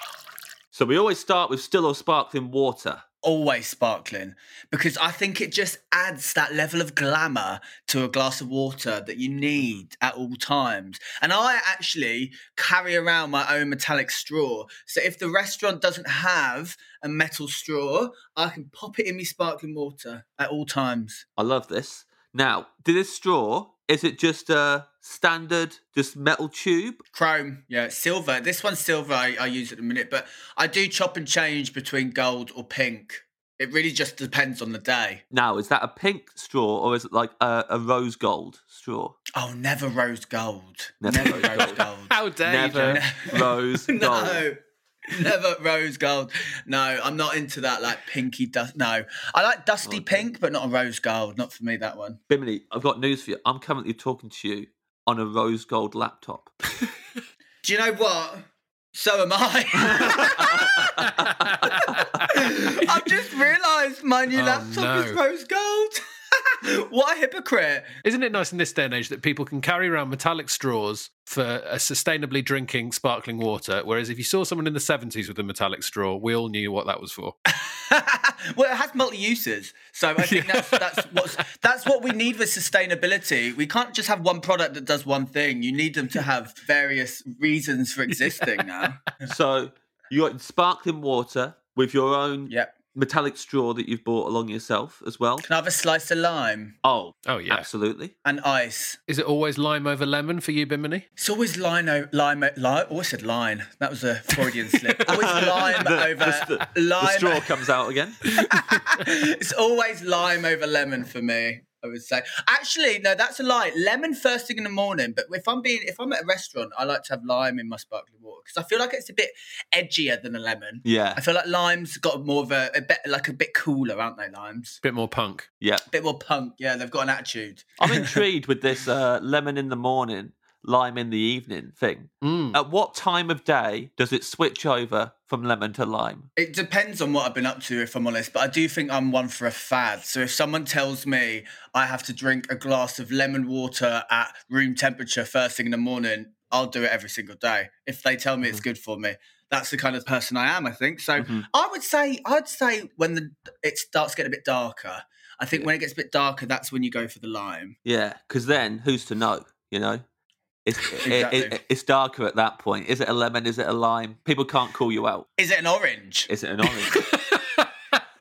So we always start with still or sparkling water. always sparkling because I think it just adds that level of glamour to a glass of water that you need at all times. And I actually carry around my own metallic straw. So if the restaurant doesn't have a metal straw, I can pop it in my sparkling water at all times. I love this. Now, did this straw, is it just a standard, just metal tube? Chrome, yeah, silver. This one's silver I, I use at the minute, but I do chop and change between gold or pink. It really just depends on the day. Now, is that a pink straw or is it like a, a rose gold straw? Oh, never rose gold. Never Never, rose rose gold. How dare Never you? rose gold. no, never rose gold. No, I'm not into that like pinky dust. No, I like dusty oh, pink, but not a rose gold. Not for me, that one. Bimini, I've got news for you. I'm currently talking to you on a rose gold laptop. Do you know what? So am I. I've just realised my new Oh, laptop is rose gold. what a hypocrite. Isn't it nice in this day and age that people can carry around metallic straws for a sustainably drinking sparkling water? Whereas if you saw someone in the 70s with a metallic straw, we all knew what that was for. well, it has multi uses, so I think that's that's what's that's what we need with sustainability. We can't just have one product that does one thing. You need them to have various reasons for existing now. so you got sparkling water with your own Yep. Metallic straw that you've bought along yourself as well. Can I have a slice of lime Oh, Oh, yeah. absolutely. and ice? Is it always lime over lemon for you, Bimini? It's always lime, o- lime, o- lime. Oh, I said line. That was a Freudian slip. Always lime The- over the, the lime. straw comes out again. it's always lime over lemon for me. I would say. Actually, no, that's a lie. Lemon first thing in the morning. But if I'm being, if I'm at a restaurant, I like to have lime in my sparkling water because I feel like it's a bit edgier than a lemon. Yeah, I feel like limes got more of a, a bit like a bit cooler, aren't they? Limes, Bit more punk. yeah. a bit more punk. Yeah, they've got an attitude. I'm intrigued with this uh, lemon in the morning, lime in the evening thing. Mm. At what time of day does it switch over from lemon to lime? It depends on what I've been up to, if I'm honest. But I do think I'm one for a fad. So if someone tells me I have to drink a glass of lemon water at room temperature first thing in the morning, I'll do it every single day. If they tell me it's good for me, that's the kind of person I am. I think. So Mhm. I would say, I'd say when the it starts getting a bit darker. I think when it gets a bit darker, that's when you go for the lime. Yeah, because then who's to know? You know, It's Exactly. it, it, it's darker at that point. Is it a lemon? Is it a lime? People can't call you out. Is it an orange? Is it an orange?